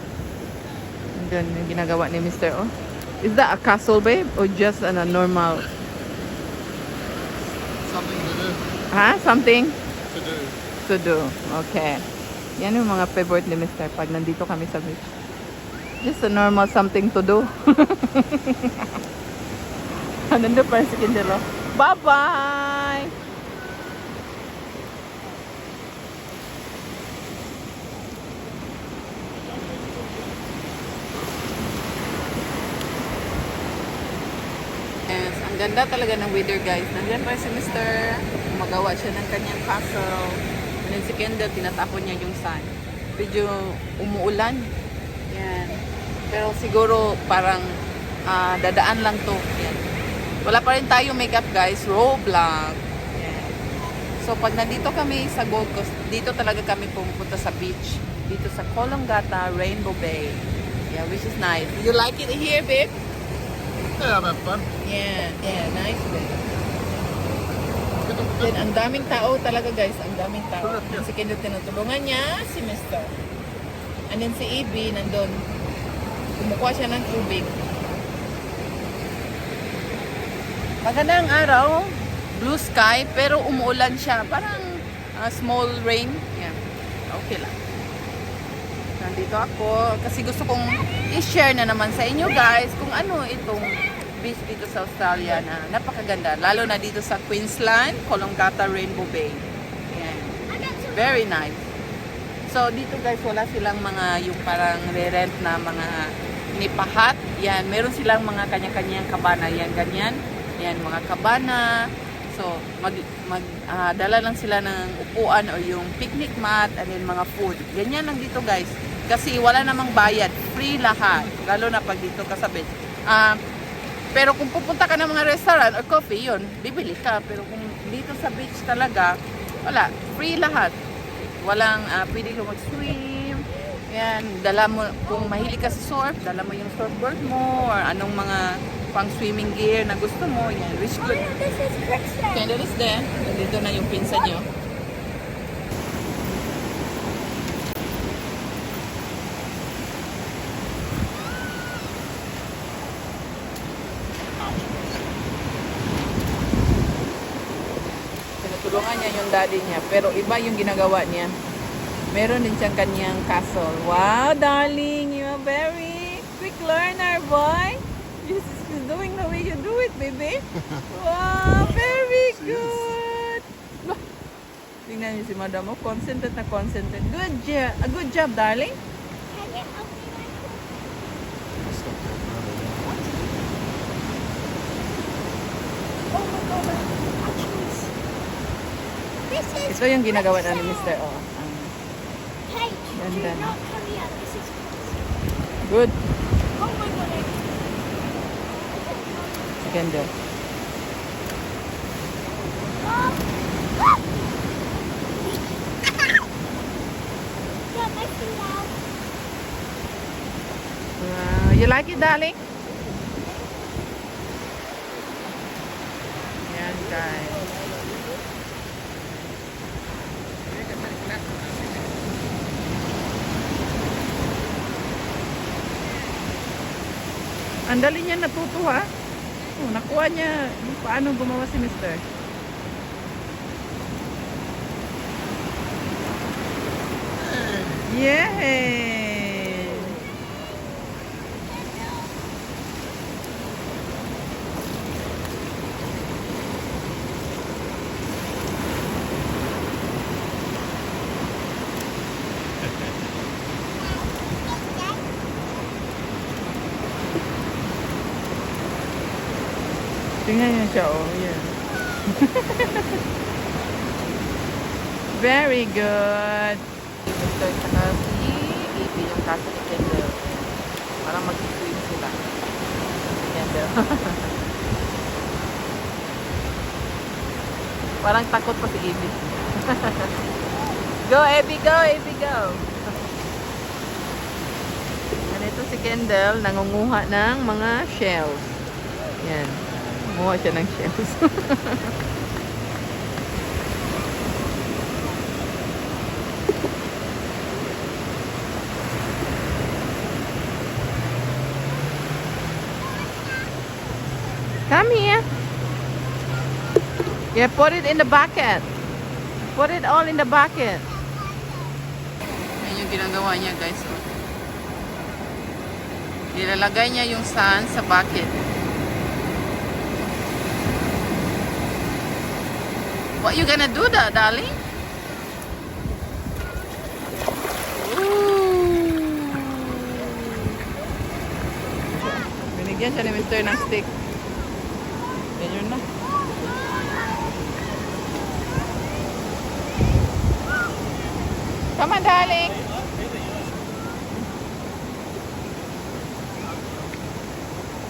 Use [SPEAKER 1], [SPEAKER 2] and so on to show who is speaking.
[SPEAKER 1] Doon yung ginagawa ni Mr. Oh. Is that a castle, babe? Or just a normal...
[SPEAKER 2] Something to do.
[SPEAKER 1] Ha? Something
[SPEAKER 2] To do.
[SPEAKER 1] to do. Okay. Yan yung mga favorite ni Mr. pag nandito kami sa beach. Just a normal something to do. Nandun pa si Kindle. oh. Bye-bye! Yes, ang ganda talaga ng weather guys. Nandiyan pa si Mr. Gumagawa siya ng kanyang castle. And then si Kendall, tinatapon niya yung sun. Medyo umuulan. Yan. Pero siguro parang ah, dadaan lang to. Yan. Wala pa rin tayo makeup guys. Robe lang. Yan. So pag nandito kami sa Gold Coast, dito talaga kami pumupunta sa beach. Dito sa Colongata, Rainbow Bay. Yeah, which is nice. You like it here, babe?
[SPEAKER 2] Yeah, I've had fun.
[SPEAKER 1] Yeah, yeah, nice din. Then, ang daming tao talaga guys, ang daming tao. And si Kendall tinutulungan niya, si Mr. And then si AB nandun. Kumukuha siya ng tubig. Maganda ang araw, blue sky, pero umuulan siya. Parang ah, small rain. Yeah, okay lang. Nandito ako kasi gusto kong i-share na naman sa inyo guys kung ano itong beach dito sa Australia na napakaganda. Lalo na dito sa Queensland, Colongata Rainbow Bay. Yan. Very nice. So dito guys, wala silang mga yung parang re-rent na mga nipahat. Yan, meron silang mga kanya-kanyang kabana. Yan, ganyan. Yan, mga kabana. So, mag, mag ah, dala lang sila ng upuan o yung picnic mat and then mga food. Ganyan lang dito guys. Kasi wala namang bayad. Free lahat. Lalo na pag dito ka sa beach. Ah, pero kung pupunta ka ng mga restaurant or coffee, yun, bibili ka. Pero kung dito sa beach talaga, wala. Free lahat. Walang ah, pwede ka mag-swim. Yan, dala mo, kung mahilig ka sa surf, dala mo yung surfboard mo or anong mga pang swimming gear na gusto mo. Yan, which good.
[SPEAKER 3] This is Kristen.
[SPEAKER 1] Kendall is there. Nandito na yung pinsan nyo. Niya yung daddy niya. Pero iba yung ginagawa niya. Meron din siyang kanyang castle. Wow, darling! You're a very quick learner, boy. You're doing the way you do it, baby. Wow, very good! Tingnan niyo si madam mo. Concentrate na concentrate. Good job. A good job, darling.
[SPEAKER 3] You. Oh my god, this is.
[SPEAKER 1] Ito yung ginagawa na ni Mr. O. Um,
[SPEAKER 3] Hey, do
[SPEAKER 1] Ganda.
[SPEAKER 3] not hurry up. This is.
[SPEAKER 1] good.
[SPEAKER 3] Oh my god, I.
[SPEAKER 1] Ganda.
[SPEAKER 3] Mom! Yeah, my feet out.
[SPEAKER 1] Wow. You like it, darling? Natuto ha. Oh, nakuha niya paano gumawa si Mr. Yay! Siya, oh. Yeah. Very good. Mr. Saka si Baby yung kaso ni Kendall. Parang mag-swim sila. Si Kendall. Parang takot pa si Abby. go, Abby, go, Abby, go. Ganito si Kendall, nangunguha ng mga shells. Yan. Kumuha siya ng shells. Come here. Yeah, put it in the bucket. Put it all in the bucket. Yan yung ginagawa niya, guys. Nilalagay niya yung sand sa bucket. What you gonna do da, darling? Binigyan siya ni Mr. ng stick. Yan yun na. Come on, darling.